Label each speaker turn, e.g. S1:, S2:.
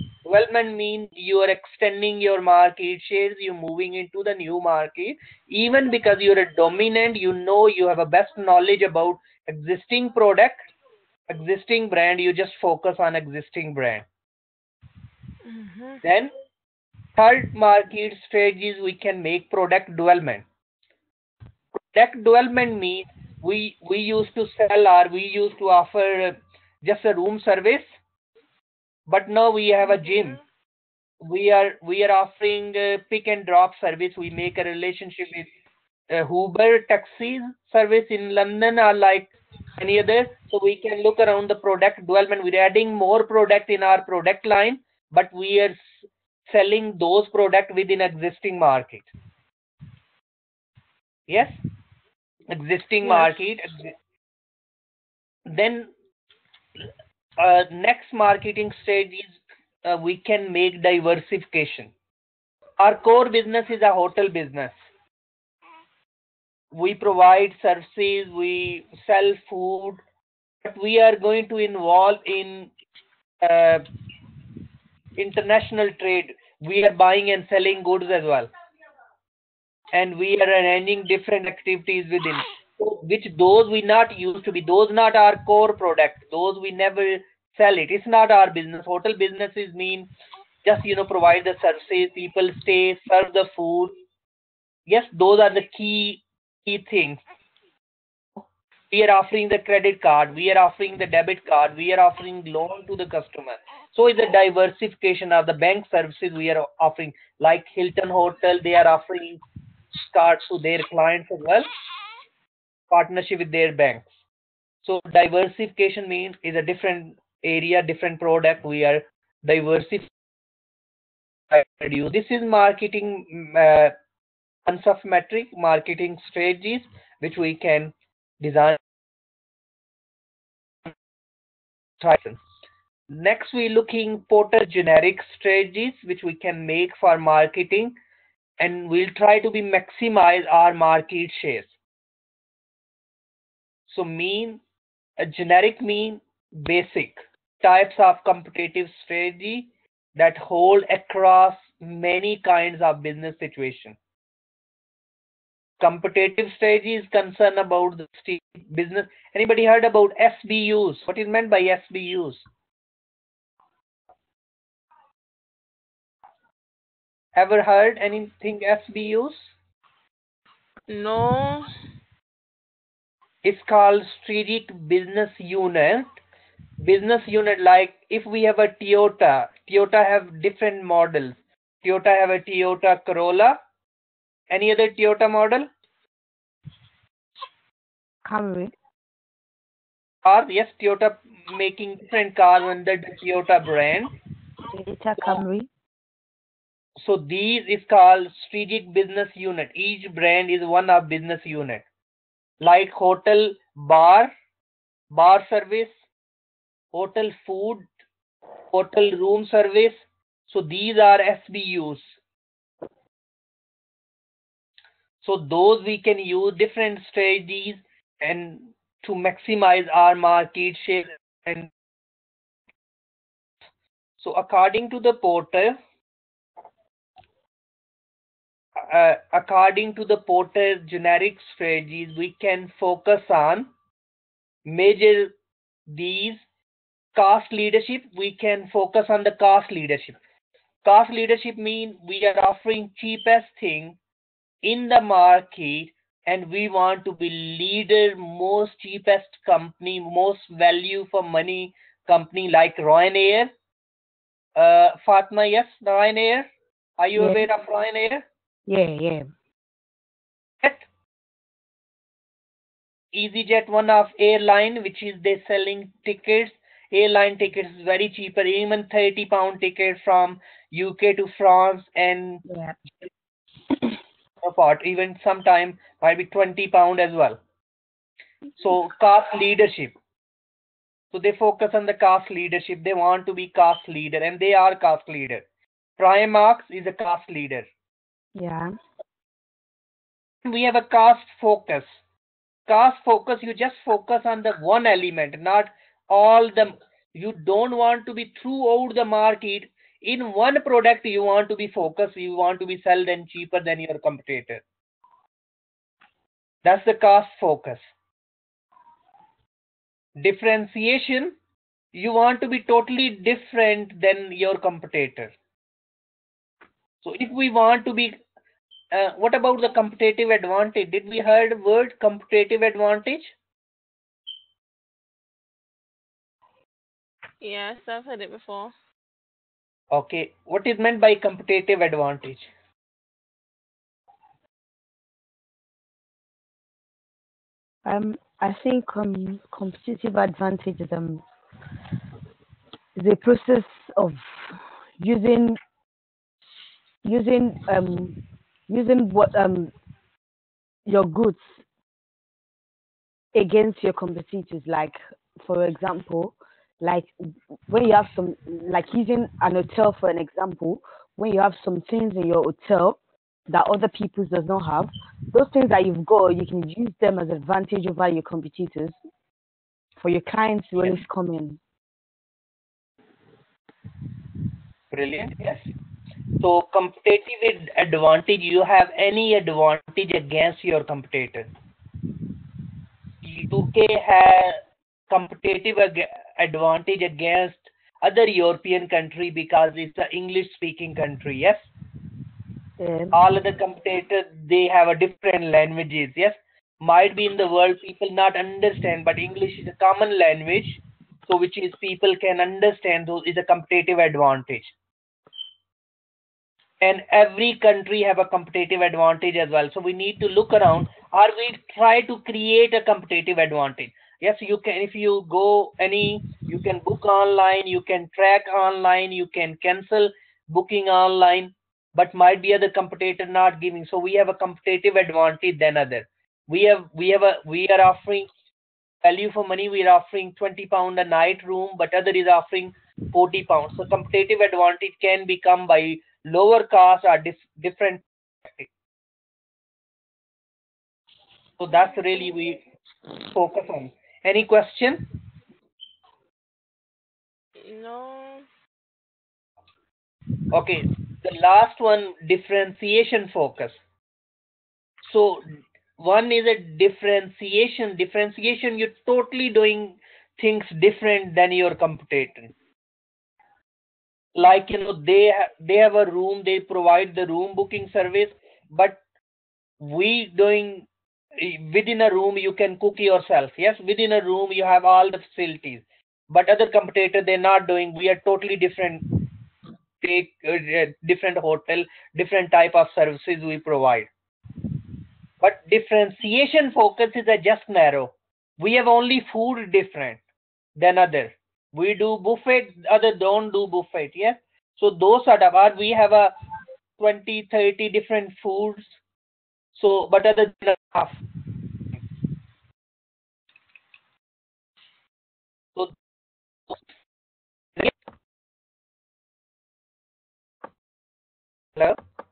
S1: Development means you are extending your market shares, you're moving into the new market. Even because you're a dominant, you know you have a best knowledge about existing product, existing brand, you just focus on existing brand.
S2: Mhm.
S1: Then third market strategies we can make product development. Product development means we we used to sell or we used to offer just a room service, but now we have a gym. We are we are offering pick and drop service. We make a relationship with uh, Uber taxis service in London are like Any other? So we can look around the product development. We're adding more product in our product line, but we are selling those product within existing market. Yes, existing
S2: Yes.
S1: market. Then uh, next marketing stage is uh, we can make diversification. Our core business is a hotel business. We provide services, we sell food, but we are going to involve in uh, international trade. We are buying and selling goods as well. And we are arranging different activities within. Which those we not used to be, those not our core product, those we never sell it. It's not our business. Hotel businesses mean just you know provide the services, people stay, serve the food. Yes, those are the key key things. We are offering the credit card, we are offering the debit card, we are offering loan to the customer. So it's a diversification of the bank services we are offering. Like Hilton Hotel, they are offering cards to their clients as well, partnership with their banks. So diversification means is a different area, different product. We are diversifying. This is marketing uh, metric, marketing strategies, which we can design. Next, we're looking Porter generic strategies, which we can make for marketing, and we'll try to be maximize our market shares. So mean a generic mean basic types of competitive strategy that hold across many kinds of business situation. Competitive strategy is concerned about the st- business. Anybody heard about SBUs? What is meant by SBUs? Ever heard anything SBUs?
S2: No.
S1: It's called strategic business unit. Business unit like if we have a Toyota, Toyota have different models. Toyota have a Toyota Corolla. Any other Toyota model?
S3: Camry.
S1: Car? Yes, Toyota making different cars under the Toyota brand.
S3: Toyota Camry.
S1: So these is called strategic business unit. Each brand is one of business unit. Like hotel bar, bar service, hotel food, hotel room service. So these are SBUs. So those we can use different strategies and to maximize our market share and so according to the portal uh, according to the Porter generic strategies, we can focus on major these cost leadership. We can focus on the cost leadership. Cost leadership mean we are offering cheapest thing in the market and we want to be leader, most cheapest company, most value for money company like Ryanair. Uh, Fatma, yes, Ryanair. Are you aware of Ryanair?
S3: Yeah, yeah.
S1: Jet. EasyJet, one of airline, which is they selling tickets. Airline tickets is very cheaper, even 30 pound ticket from UK to France and
S3: Yeah.
S1: Apart. Even sometime might be 20 pound as well. So cost leadership. So they focus on the cost leadership. They want to be cost leader, and they are cost leader. Primark is a cost leader.
S3: Yeah.
S1: we have a cost focus. Cost focus, you just focus on the one element, not all the. You don't want to be throughout the market. In one product, you want to be focused. You want to be sell then cheaper than your competitor. That's the cost focus. Differentiation, you want to be totally different than your competitor. So if we want to be uh, what about the competitive advantage? Did we heard word competitive advantage?
S2: Yes, I've heard it before.
S1: Okay, what is meant by competitive advantage?
S3: Um, I think um, competitive advantage is um, the process of using using um using what um your goods against your competitors. Like for example, like when you have some like using an hotel for an example, when you have some things in your hotel that other people does not have, those things that you've got, you can use them as advantage over your competitors for your clients when
S1: Yes.
S3: it's coming.
S1: Brilliant. Yes. So competitive advantage, you have any advantage against your competitor. UK has competitive advantage against other European country because it's an English speaking country. Yes.
S3: Yeah.
S1: All other competitors they have a different languages. Yes. Might be in the world people not understand, but English is a common language, so which is people can understand. So is a competitive advantage and every country have a competitive advantage as well so we need to look around or we try to create a competitive advantage yes you can if you go any you can book online you can track online you can cancel booking online but might be other competitor not giving. So we have a competitive advantage than other. We have we have a we are offering value for money we are offering 20 pound a night room but other is offering 40 pounds. So competitive advantage can become by lower cost or dif- different. So that's really we focus on any question?
S2: No.
S1: okay the last one differentiation focus. So one is a differentiation. Differentiation you're totally doing things different than your competitor. Like you know they they have a room they provide the room booking service but we doing within a room you can cook yourself. Yes within a room you have all the facilities. But other competitor they're not doing. We are totally different take uh, uh, different hotel different type of services we provide. But differentiation focus is just narrow. We have only food different than other. We do buffet other don't do buffet. Yes? So those are the we have a 20 30 different foods so but other than half. So hello?